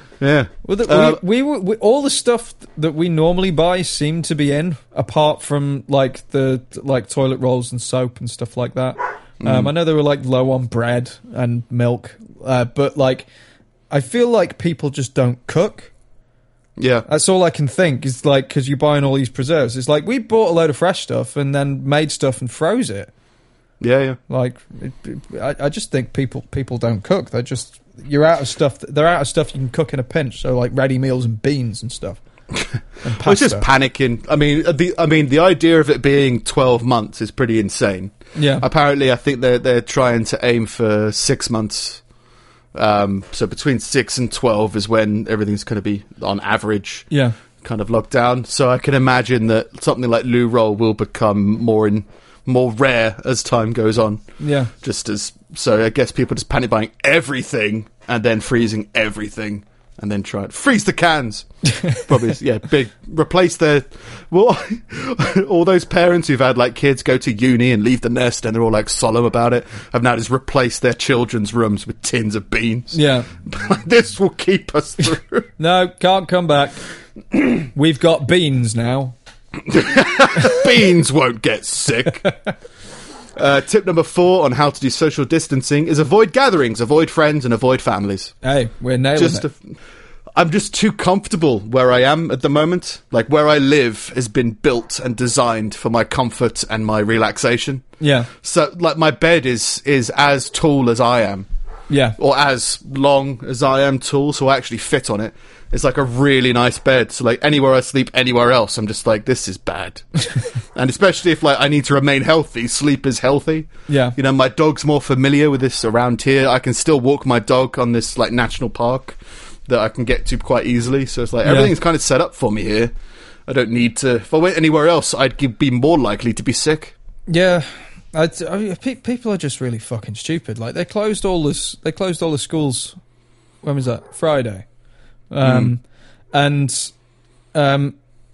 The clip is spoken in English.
Yeah. Well, the, Uh, we, we, were- we all the stuff that we normally buy seemed to be in, apart from like the like toilet rolls and soap and stuff like that. Um, I know they were like low on bread and milk, uh, but like I feel like people just don't cook. yeah. That's all I can think is like because you're buying all these preserves. It's like we bought a load of fresh stuff and then made stuff and froze it. Yeah. Yeah. Like, it, it- I, I just think people people don't cook. They're just you're out of stuff. They're out of stuff you can cook in a pinch. So like ready meals and beans and stuff. And I was pasta. just panicking. I mean, uh, the I mean, the idea of it being twelve months is pretty insane. yeah, Apparently, I think they're they're trying to aim for six months. Um, so between six and twelve is when everything's going to be on average yeah, kind of locked down. So I can imagine that something like loo roll will become more in more rare as time goes on. yeah, Just as so, I guess people just panic buying everything and then freezing everything. And then try it. Freeze the cans. Probably, yeah, big. Replace their. Well, all those parents who've had, like, kids go to uni and leave the nest and they're all, like, solemn about it have now just replaced their children's rooms with tins of beans. yeah. this will keep us through. No, can't come back. We've got beans now. beans won't get sick. Uh, tip number four on how to do social distancing is avoid gatherings, avoid friends, and avoid families. Hey, we're nailing Just, it. a, I'm just too comfortable where I am at the moment. Like where I live has been built and designed for my comfort and my relaxation. yeah, So, like my bed is is as tall as I am yeah, or as long as I am tall, so I actually fit on it. It's like a really nice bed. So like anywhere I sleep, anywhere else, I'm just like this is bad. and especially if like I need to remain healthy, sleep is healthy. Yeah. You know, my dog's more familiar with this around here. I can still walk my dog on this like national park that I can get to quite easily. So it's like Yeah. everything's kind of set up for me here. I don't need to. If I went anywhere else, I'd gi- be more likely to be sick. Yeah, I, I mean, pe- people are just really fucking stupid. Like they closed all this, they closed all the schools. When was that? Friday, um, and um,